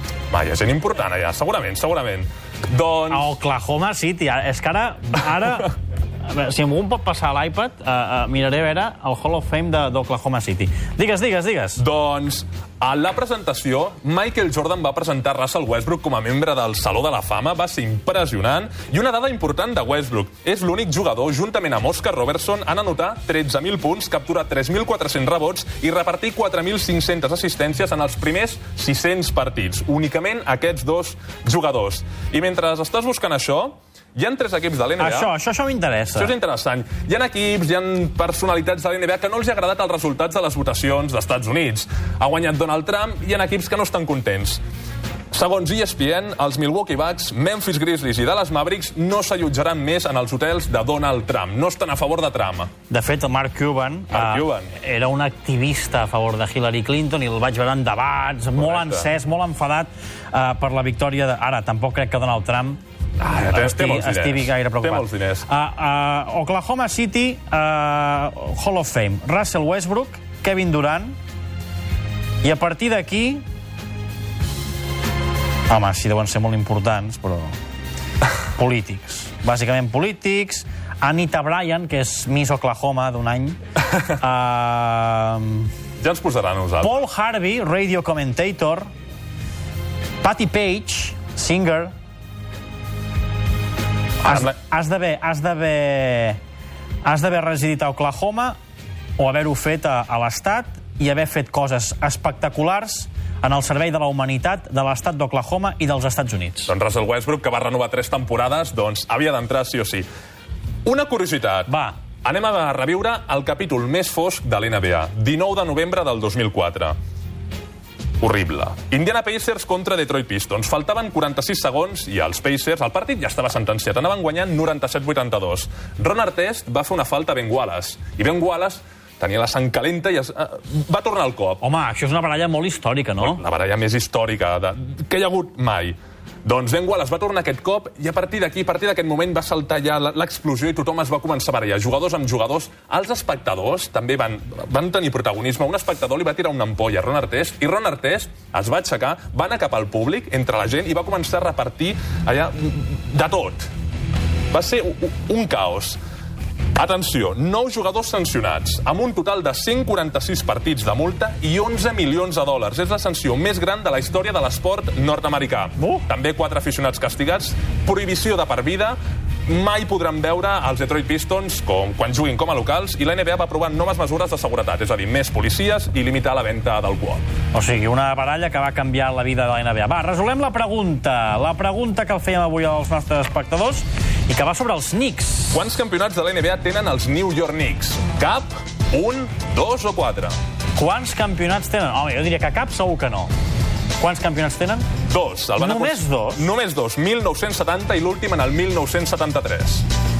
Home, hi ha gent important allà, segurament, segurament. A Doncs... Oklahoma City. Ara- És que ara... ara a veure, si algú em pot passar l'iPad, eh, eh, miraré a veure el Hall of Fame de- d'Oklahoma City. Digues, digues, digues. Doncs, a la presentació, Michael Jordan va presentar Russell Westbrook com a membre del Saló de la Fama. Va ser impressionant. I una dada important de Westbrook. És l'únic jugador, juntament amb Oscar Robertson, en anotar 13.000 punts, capturar 3.400 rebots i repartir 4.500 assistències en els primers 600 partits. Únicament aquests dos jugadors. I mentre estàs buscant això, hi han tres equips de l'NBA... Això, això, això m'interessa. Això és interessant. Hi ha equips, hi ha personalitats de l'NBA que no els ha agradat els resultats de les votacions d'Estats Units. Ha guanyat Donald Trump i hi ha equips que no estan contents. Segons E ESPN, els Milwaukee Bucks, Memphis Grizzlies i Dallas Mavericks no s'allotjaran més en els hotels de Donald Trump. No estan a favor de Trump. De fet, el Mark Cuban, Mark eh, Cuban. era un activista a favor de Hillary Clinton i el vaig veure en debats, Correcte. molt encès, molt enfadat eh, per la victòria de... Ara, tampoc crec que Donald Trump Ah, ja té- té molts diners. estigui gaire Té preocupat. molts diners. Uh, uh, Oklahoma City, uh, Hall of Fame, Russell Westbrook, Kevin Durant, i a partir d'aquí... Home, sí, deuen ser molt importants, però... polítics. Bàsicament polítics. Anita Bryan, que és Miss Oklahoma d'un any. Uh, Ja ens posarà a nosaltres. Paul Harvey, radio commentator. Patty Page, singer. Has, Parla- has d'haver... Has d'haver... Has d'haver residit a Oklahoma o haver-ho fet a, a l'Estat i haver fet coses espectaculars en el servei de la humanitat de l'Estat d'Oklahoma i dels Estats Units. Doncs Russell Westbrook, que va renovar tres temporades, doncs havia d'entrar sí o sí. Una curiositat. Va. Anem a reviure el capítol més fosc de l'NBA. 19 de novembre del 2004. Horrible. Indiana Pacers contra Detroit Pistons. Faltaven 46 segons i els Pacers, el partit ja estava sentenciat. Anaven guanyant 97-82. Ron Artest va fer una falta a Ben Wallace. I Ben Wallace tenia la sang calenta i es, eh, va tornar al cop. Home, això és una baralla molt històrica, no? La baralla més històrica de... que hi ha hagut mai. Doncs Ben Wallace va tornar aquest cop i a partir d'aquí, a partir d'aquest moment va saltar ja la- l'explosió i tothom es va començar a barallar. Jugadors amb jugadors. Els espectadors també van, van tenir protagonisme. Un espectador li va tirar una ampolla a Ron Artest i Ron Artest es va aixecar, va anar cap al públic, entre la gent, i va començar a repartir allà de tot. Va ser u- u- un caos. Atenció, 9 jugadors sancionats, amb un total de 146 partits de multa i 11 milions de dòlars. És la sanció més gran de la història de l'esport nord-americà. Uh. També 4 aficionats castigats, prohibició de per vida, mai podran veure els Detroit Pistons com, quan juguin com a locals i la NBA va aprovar noves mesures de seguretat, és a dir, més policies i limitar la venda d'alcohol. O sigui, una baralla que va canviar la vida de la NBA. Va, resolem la pregunta. La pregunta que fèiem avui als nostres espectadors i que va sobre els Knicks. Quants campionats de la NBA tenen els New York Knicks? Cap? Un? Dos o quatre? Quants campionats tenen? Home, jo diria que cap segur que no. Quants campionats tenen? Dos. El van Només aconse- dos? Només dos. 1970 i l'últim en el 1973.